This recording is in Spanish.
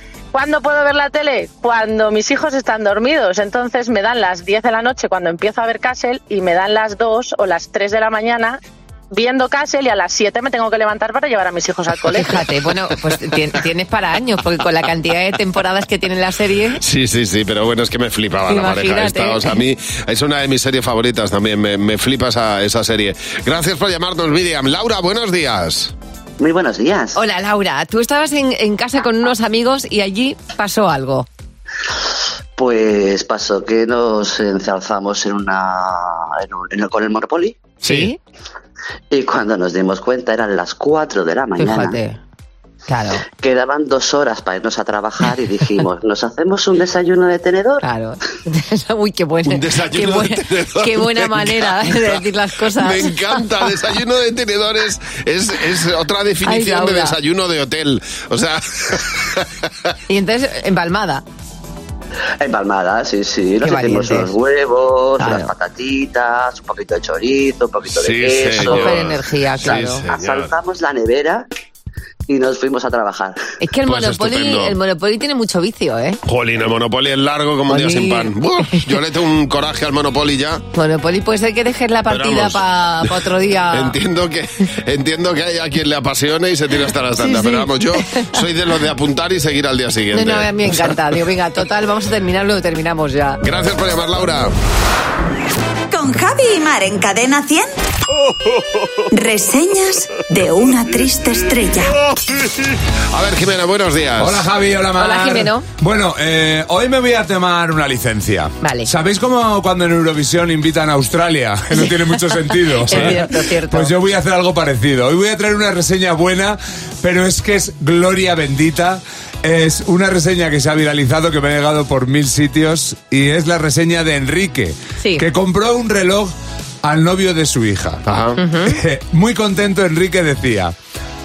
¿cuándo puedo ver la tele? Cuando mis hijos están dormidos. Entonces me dan las 10 de la noche cuando empiezo a ver Castle y me dan las 2 o las 3 de la mañana viendo Castle y a las 7 me tengo que levantar para llevar a mis hijos al colegio. Fíjate, bueno, pues tien- tienes para años, porque con la cantidad de temporadas que tiene la serie, Sí, sí, sí, pero bueno, es que me flipaba la pareja Imagínate. esta. O sea, a mí es una de mis series favoritas también. Me, me flipa esa, esa serie. Gracias por llamarnos, Miriam. Laura, buenos días. Muy buenos días. Hola Laura, tú estabas en, en casa con unos amigos y allí pasó algo. Pues pasó que nos enzarzamos en una, en un- en- con el Monopoly Sí. y cuando nos dimos cuenta eran las 4 de la mañana. Fíjate. Claro, Quedaban dos horas para irnos a trabajar y dijimos, ¿nos hacemos un desayuno de tenedor? claro. Uy, qué buena, Un desayuno qué buena, de tenedores. qué buena Me manera de encanta. decir las cosas. Me encanta. Desayuno de tenedores es, es otra definición de Laura. desayuno de hotel. O sea, Y entonces, empalmada. Empalmada, sí, sí. Nos Qué hacemos valientes. unos huevos, Claro. unas patatitas, un poquito de chorizo, un poquito Sí, de queso. señor. Coger energía, Sí, claro. señor. Asaltamos la nevera y nos fuimos a trabajar. Es que el, Pues Monopoly, estupendo. el Monopoly tiene mucho vicio, ¿eh? Jolín, el Monopoly es largo como un día sin Jolín. pan. Buf, yo le tengo un coraje al Monopoly ya. Monopoly puede ser que dejes la Pero partida vamos, para otro día. Entiendo que, entiendo que hay a quien le apasione y se tira hasta la Sí, santa, sí. pero vamos, yo soy de los de apuntar y seguir al día No, siguiente. no, eh. a mí me encanta. Digo, venga, total, vamos a terminarlo, terminamos ya. Gracias por llamar, Laura. Con Javi y Mar en Cadena 100. Reseñas de una triste estrella. A ver, Jimena, buenos días. Hola Javi, hola Mar. Hola, Jimeno. Bueno, eh, hoy me voy a tomar una licencia. Vale. ¿Sabéis cómo cuando en Eurovisión invitan a Australia? No tiene mucho sentido. Es cierto, cierto. Pues yo voy a hacer algo parecido. Hoy voy a traer una reseña buena, pero es que es gloria bendita. Es una reseña que se ha viralizado, que me ha llegado por mil sitios, y es la reseña de Enrique, Sí. que compró un reloj al novio de su hija. Ajá. Muy contento Enrique decía,